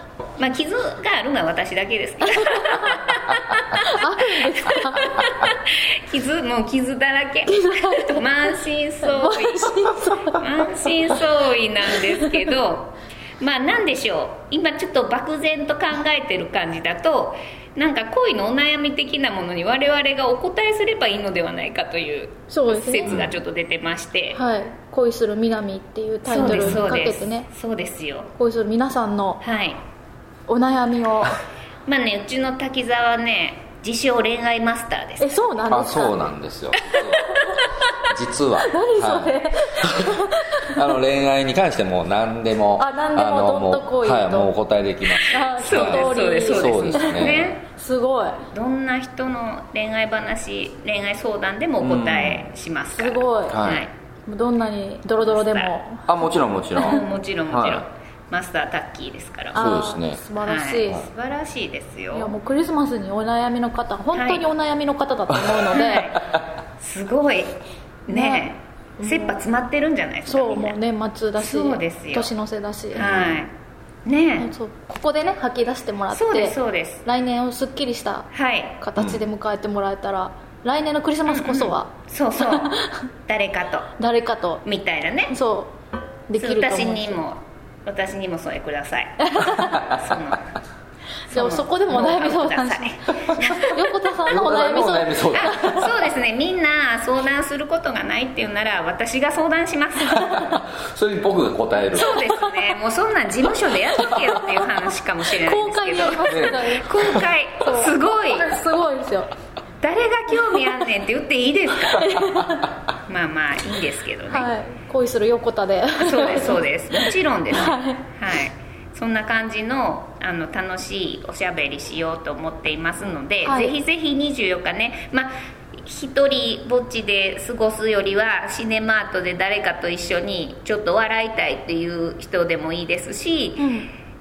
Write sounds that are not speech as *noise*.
まあ傷があるのは私だけですけどあるんですか傷もう傷だらけ *laughs* 満身創痍満身創痍なんですけどまあ何でしょう今ちょっと漠然と考えてる感じだとなんか恋のお悩み的なものに我々がお答えすればいいのではないかというそうですね説がちょっと出てまして、はい「恋する南」っていうタイそうトでルすにそうかでけすてねそうですよ恋する皆さんのはいお悩みをまあねうちの滝沢ね自称恋愛マスターですえそうなんあですかそうなんですよ実は何それ、はいあの恋愛に関してもう何でもあ何でもあのどんとこいもうはいともうお答えできますあそうですそうです一そう通りですそうですねすごいどんな人の恋愛話恋愛相談でもお答えしますからすごいははいい、どんなにドロドロでもあもちろんもちろ *laughs* んもちろんもちろん、はマスタータッキーですからああーそうですね素晴らしいです、は素晴らしいですい、やよもうクリスマスにお悩みの方本当にお悩みの方だと思うので、はいすごいねえ、切羽詰まってるんじゃないですかそうみんなもう年末だしそうですよ年の瀬だし、はいねそうここでね吐き出してもらえってそうですそうです来年をすっきりしたはい形で迎えてもらえたら、来年のクリスマスこそはそうそう *laughs* 誰かと誰かと、みたいなねそうできると思私うにも私にもそれくだ *laughs* さいそのでもそこでもお悩み相談し横田さんのお悩みお相悩み談相談あそうですねみんな相談することがないっていうなら私が相談し *laughs* ますそれに僕が答えるそうですねもうそんなん事務所でやっとけよっていう話かもしれないんで公す開けにどやりますけどね公開すごいすごいですよ誰が興味あんねんって言っていいですか *laughs* まあまあいいですけどね、はい恋する横田でそうですそう *laughs* ですもちろんですはいそんな感じのあの楽しいおしゃべりしようと思っていますので、はいぜひぜひ24日ねまあ一人ぼっちで過ごすよりはシネマートで誰かと一緒にちょっと笑いたいっていう人でもいいですし、うん